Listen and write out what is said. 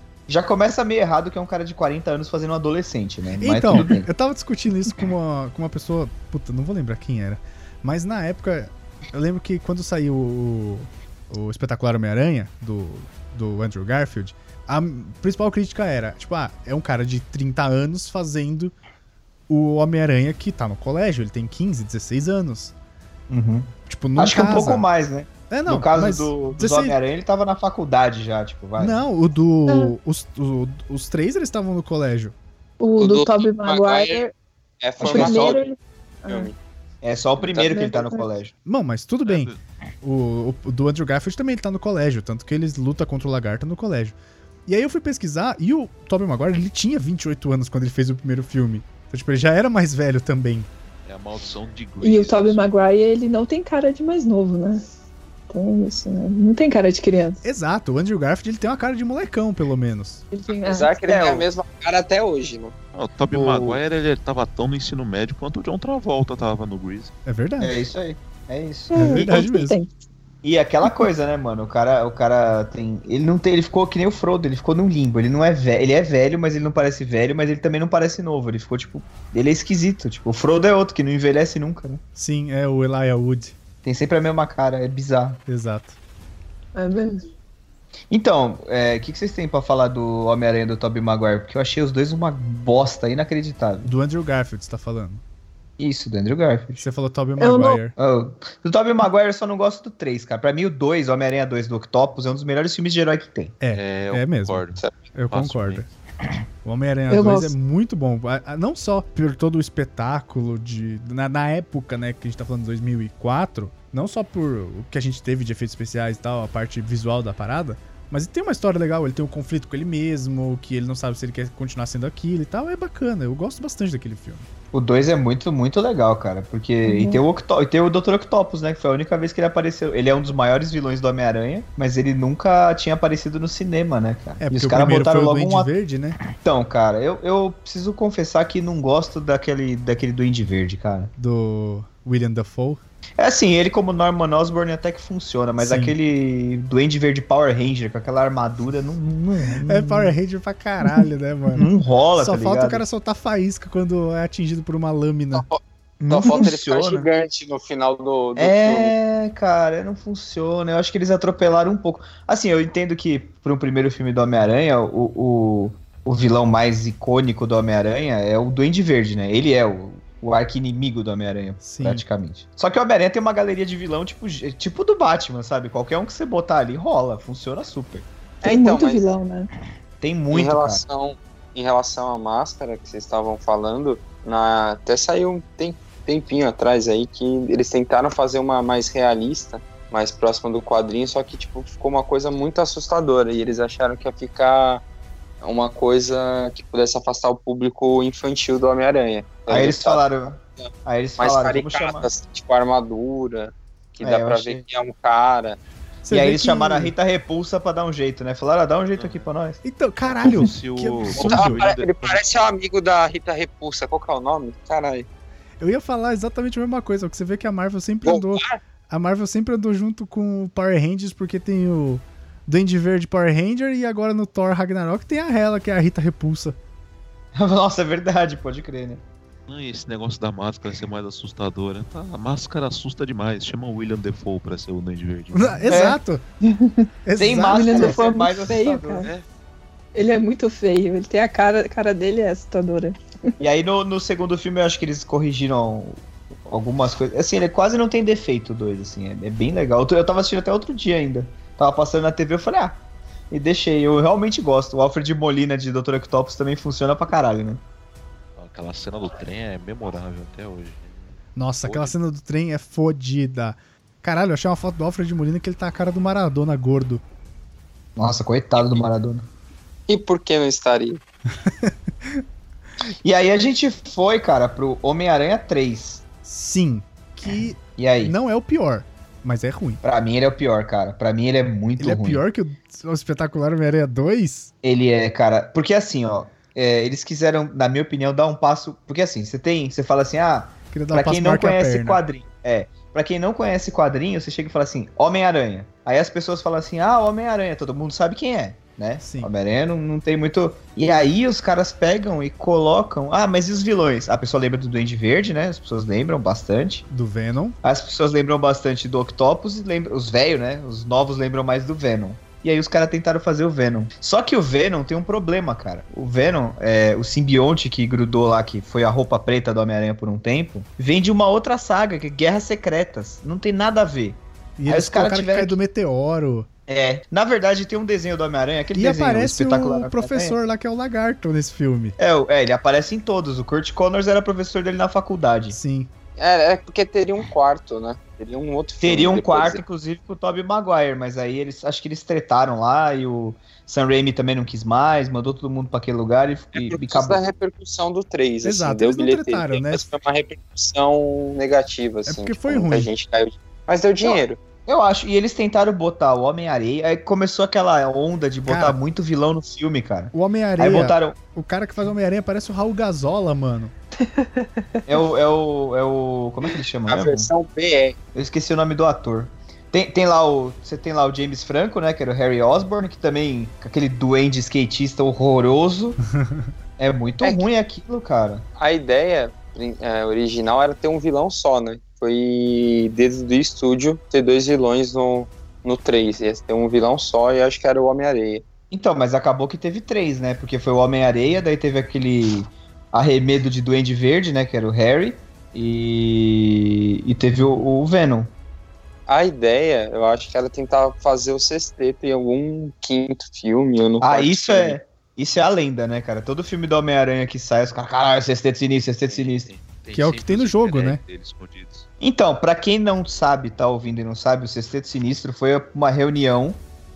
Já começa meio errado que é um cara de 40 anos fazendo um adolescente, né? Mas Então, tudo bem. eu tava discutindo isso com uma, com uma pessoa. Puta, não vou lembrar quem era. Mas na época, eu lembro que quando saiu o, o espetacular Homem-Aranha, do, do Andrew Garfield, a principal crítica era: tipo, ah, é um cara de 30 anos fazendo o Homem-Aranha que tá no colégio, ele tem 15, 16 anos. Uhum. Tipo, não acho que um casa. pouco mais, né? É, não, no caso mas do, do 16 Homem-Aranha, ele tava na faculdade já, tipo, vai. Não, o do. Os, o- os três eles estavam no colégio. O, O do, do Tobey Maguire, Maguire, É foi o só- formação primeiro. do ele- um Ah. filme. É só o primeiro que ele tá no Tá. colégio. Não, mas tudo bem. É, O, o do Andrew Garfield também ele tá no colégio, tanto que eles lutam contra o lagarto no colégio. E aí eu fui pesquisar e o Tobey Maguire, ele tinha 28 anos quando ele fez o primeiro filme. Então, tipo, ele já era mais velho também. É a maldição de Grey. E o assim. Tobey Maguire, ele não tem cara de mais novo, né? Tem isso, né? Não tem cara de criança. Exato, o Andrew Garfield, ele tem uma cara de molecão, pelo menos. Ele tem, Apesar que ele É, tem a o- mesma cara até hoje, né? O Tobey O- Maguire, ele tava tão no ensino médio quanto o John Travolta tava no Grease. É verdade. É isso aí. É isso. É, É verdade ele mesmo. Tem. E aquela coisa, né, mano? O cara, o cara tem. Ele não tem. Ele ficou que nem o Frodo, ele ficou num limbo. Ele não é velho. Ele é velho, mas ele não parece velho, mas ele também não parece novo. Ele ficou, tipo. Ele é esquisito. Tipo, o Frodo é outro que não envelhece nunca, né? Sim, é o Elijah Wood. Tem sempre a mesma cara, é bizarro. Exato. É mesmo. Então, é, o que, que vocês têm pra falar do Homem-Aranha e do Tobey Maguire? Porque eu achei os dois uma bosta inacreditável. Do Andrew Garfield, você tá falando. Isso, do Andrew Garfield. Você falou Tobey Eu não- Maguire. Oh, do Tobey Maguire eu só não gosto do 3, cara. Pra mim, o 2, Homem-Aranha 2 do Octopus, é um dos melhores filmes de herói que tem. É, É mesmo. concordo. Eu Faço concordo. bem. O Homem-Aranha Eu 2 é gosto. muito bom. A- a- Não só por todo o espetáculo de. Na, na época, né, que a gente tá falando de 2004, não só por o que a gente teve de efeitos especiais e tal, a parte visual da parada, mas tem uma história legal. Ele tem um conflito com ele mesmo, que ele não sabe se ele quer continuar sendo aquilo e tal. É bacana. Eu gosto bastante daquele filme. O 2 é muito, muito legal, cara. Porque. Uhum. E, tem o Octo... e tem o Dr. Octopus, né? Que foi a única vez que ele apareceu. Ele é um dos maiores vilões do Homem-Aranha, mas ele nunca tinha aparecido no cinema, né, cara? É, e porque os o caras primeiro foi botaram o logo um Duende ator. Verde, né? Então, cara, eu, eu preciso confessar que não gosto daquele, daquele Duende Verde, cara. Do William Dafoe. É assim, ele como Norman Osborn até que funciona, mas Sim. aquele Duende Verde Power Ranger com aquela armadura não, não, Hum. É Power Ranger pra caralho, né, mano? não rola, Só tá falta ligado? o cara soltar faísca quando é atingido por uma lâmina. não Só falta ele ficar funciona. gigante no final do, do filme. É, cara, não funciona. Eu acho que eles atropelaram um pouco. Assim, eu entendo que para um primeiro filme do Homem-Aranha, o, o, o vilão mais icônico do Homem-Aranha é o Duende Verde, né? Ele é o, o arqui-inimigo do Homem-Aranha, Sim. praticamente. Só que o Homem-Aranha tem uma galeria de vilão tipo, tipo do Batman, sabe? Qualquer um que você botar ali rola, funciona super. Tem então, muito mas- vilão, né? Tem muito, em relação em relação à máscara que vocês estavam falando, na- até saiu um tem- tempinho atrás aí que eles tentaram fazer uma mais realista, mais próxima do quadrinho, só que tipo ficou uma coisa muito assustadora e eles acharam que ia ficar uma coisa que pudesse afastar o público infantil do Homem-Aranha. cara. Aí tá- eles falaram. Aí eles mais falaram, vamos chamar. caricatas, tipo armadura, que É, dá eu pra achei. ver que é um cara. Você E aí vê eles que- chamaram a Rita Repulsa pra dar um jeito, né? Falaram, ah, dá um jeito aqui pra nós. Então, caralho. Se o- que absurdo. Ah, Como pare- que ele eu- parece um amigo da Rita Repulsa, qual que é o nome? Caralho. Eu ia falar exatamente a mesma coisa, porque você vê que a Marvel sempre Bom, andou. A Marvel sempre andou junto com o Power Rangers, porque tem o Duende Verde Power Ranger e agora no Thor Ragnarok tem a Hela, que é a Rita Repulsa. Nossa, é verdade, pode crer, né? Não, e esse negócio da máscara ser mais assustadora. Tá, a máscara assusta demais. Chama o William Defoe pra ser o Duende Verde. Exato. Exato. Tem Ele máscara, não esse é foi mais muito feio, assustador. cara. né? Ele é muito feio. Ele tem a cara, a cara dele é assustadora. E aí no, no segundo filme eu acho que eles corrigiram algumas coisas. Assim, ele quase não tem defeito o dois, assim, é, é bem legal. Eu tava assistindo até outro dia ainda. Tava passando na TV, eu falei, ah, e deixei. Eu realmente gosto. O Alfred Molina de Dr. Octopus também funciona pra caralho, né? Aquela cena do trem é memorável até hoje. Nossa, aquela Foi. cena do trem é fodida. Caralho, eu achei uma foto do Alfred Molina que ele tá a cara do Maradona gordo. Nossa, coitado do Maradona. E por que não estaria? E aí a gente foi, cara, pro Homem-Aranha 3. Sim, que E aí? não é o pior, mas é ruim. Pra mim ele é o pior, cara. Pra mim ele é muito Ele é ruim. pior que o, o espetacular Homem-Aranha 2? Ele é, cara. Porque assim, ó. é, eles quiseram, na minha opinião, dar um passo. Porque assim, você tem. Você fala assim, ah, Queria dar pra uma quem um passo não maior que a conhece perna. quadrinho. É. Pra quem não conhece quadrinho, você chega e fala assim, Homem-Aranha. Aí as pessoas falam assim, ah, Homem-Aranha, todo mundo sabe quem é, né? Sim. Homem-Aranha não, não tem muito. E aí os caras pegam e colocam. Ah, mas e os vilões? A pessoa lembra do Duende Verde, né? As pessoas lembram bastante. Do Venom. As pessoas lembram bastante do Octopus e lembram. Os velhos, né? Os novos lembram mais do Venom. E aí os caras tentaram fazer o Venom. Só que o Venom tem um problema, cara. O Venom, é, o simbionte que grudou lá, que foi a roupa preta do Homem-Aranha por um tempo, vem de uma outra saga, que é Guerras Secretas. Não tem nada a ver. E Aí eles os caras colocaram que tiveram cai que- do meteoro. É. Na verdade, tem um desenho do Homem-Aranha, aquele E desenho aparece espetacular. né? o professor lá que é o lagarto nesse filme. É, o- é, ele aparece em todos. O Kurt Connors era professor dele na faculdade. Sim. É, é porque teria um quarto, né? Teria um outro filme Teria um depois. é. quarto, inclusive, com o Tobey Maguire, mas aí eles acho que eles tretaram lá e o Sam Raimi também não quis mais, mandou todo mundo pra aquele lugar e, É e por causa acabou. da repercussão do 3, Exato, assim, deu eles não bilheteria, tretaram, né? É mas foi uma repercussão negativa, assim. porque foi muita ruim. gente caiu de- Mas deu dinheiro. Eu acho, e eles tentaram botar o Homem-Areia, aí começou aquela onda de botar Cara. muito vilão no filme, cara. O Aí Homem-Aranha. botaram. O cara que faz o Homem-Aranha parece o Raul Gazola, mano. É o, é o. É o. Como é que ele chama? A mesmo? versão é, BR. Eu esqueci o nome do ator. Tem, tem lá o. Você tem lá o James Franco, né? Que era o Harry Osborn, que também. com Aquele duende skatista horroroso. é muito É que- ruim aquilo, cara. A ideia eh, original era ter um vilão só, né? Foi dentro do estúdio ter dois vilões no, no 3. Ia ter um vilão só e acho que era o Homem-Areia. Então, mas acabou que teve três, né? Porque foi o Homem-Areia, daí teve aquele arremedo de Duende Verde, né? Que era o Harry. E, e teve o, o Venom. A ideia, eu acho que era tentar fazer o sexteto em algum quinto filme. Ou no Ah, quarto isso filme. é, isso é a lenda, né, cara? Todo filme do Homem-Aranha que sai, os caras, caralho, sexteto sinistro, sexteto sinistro. Que é o que tem no jogo, né? Então, pra quem não sabe, tá ouvindo e não sabe, o Sexteto Sinistro foi uma reunião